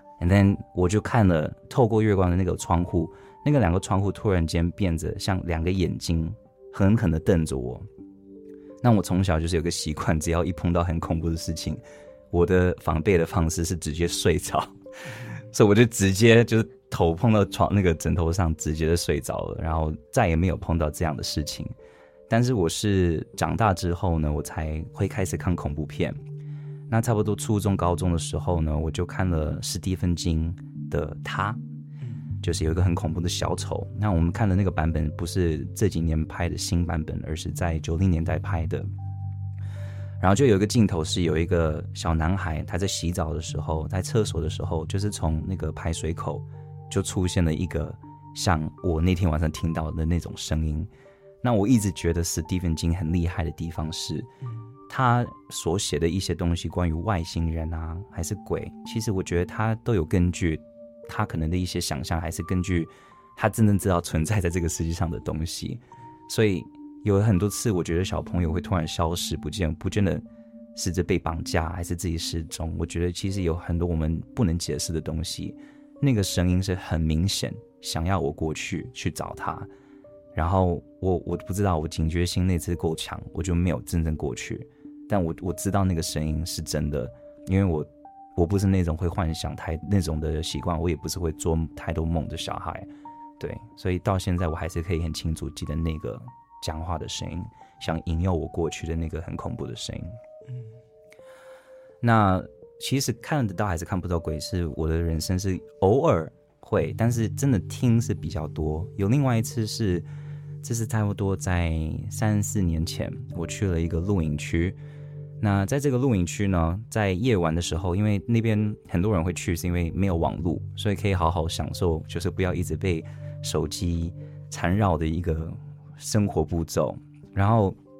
And then 我就看了透过月光的那个窗户，那个两个窗户突然间变着像两个眼睛，狠狠的瞪着我。那我从小就是有个习惯，只要一碰到很恐怖的事情，我的防备的方式是直接睡着，所以我就直接就是头碰到床那个枕头上，直接就睡着了，然后再也没有碰到这样的事情。但是我是长大之后呢，我才会开始看恐怖片，那差不多初中、高中的时候呢，我就看了史蒂芬金的《他》，就是有一个很恐怖的小丑。那我们看的那个版本不是这几年拍的新版本，而是在九零年代拍的。然后就有一个镜头是有一个小男孩，他在洗澡的时候，在厕所的时候，就是从那个排水口就出现了一个像我那天晚上听到的那种声音。那我一直觉得史蒂芬金很厉害的地方是，他所写的一些东西，关于外星人啊，还是鬼，其实我觉得他都有根据他可能的一些想象，还是根据他真正知道存在在这个世界上的东西。所以有很多次，我觉得小朋友会突然消失不见，不见得是这被绑架，还是自己失踪。我觉得其实有很多我们不能解释的东西。那个声音是很明显想要我过去去找他，然后我我不知道我警觉心那次够强，我就没有真正过去。但我我知道那个声音是真的，因为我我不是那种会幻想太那种的习惯，我也不是会做太多梦的小孩，对，所以到现在我还是可以很清楚记得那个讲话的声音，想引诱我过去的那个很恐怖的声音。那其实看得到还是看不到鬼，是我的人生是偶尔会，但是真的听是比较多。有另外一次是，这是差不多在三四年前，我去了一个露营区。那在这个露营区呢，在夜晚的时候，因为那边很多人会去，是因为没有网路，所以可以好好享受，就是不要一直被手机缠绕的一个生活步骤。然后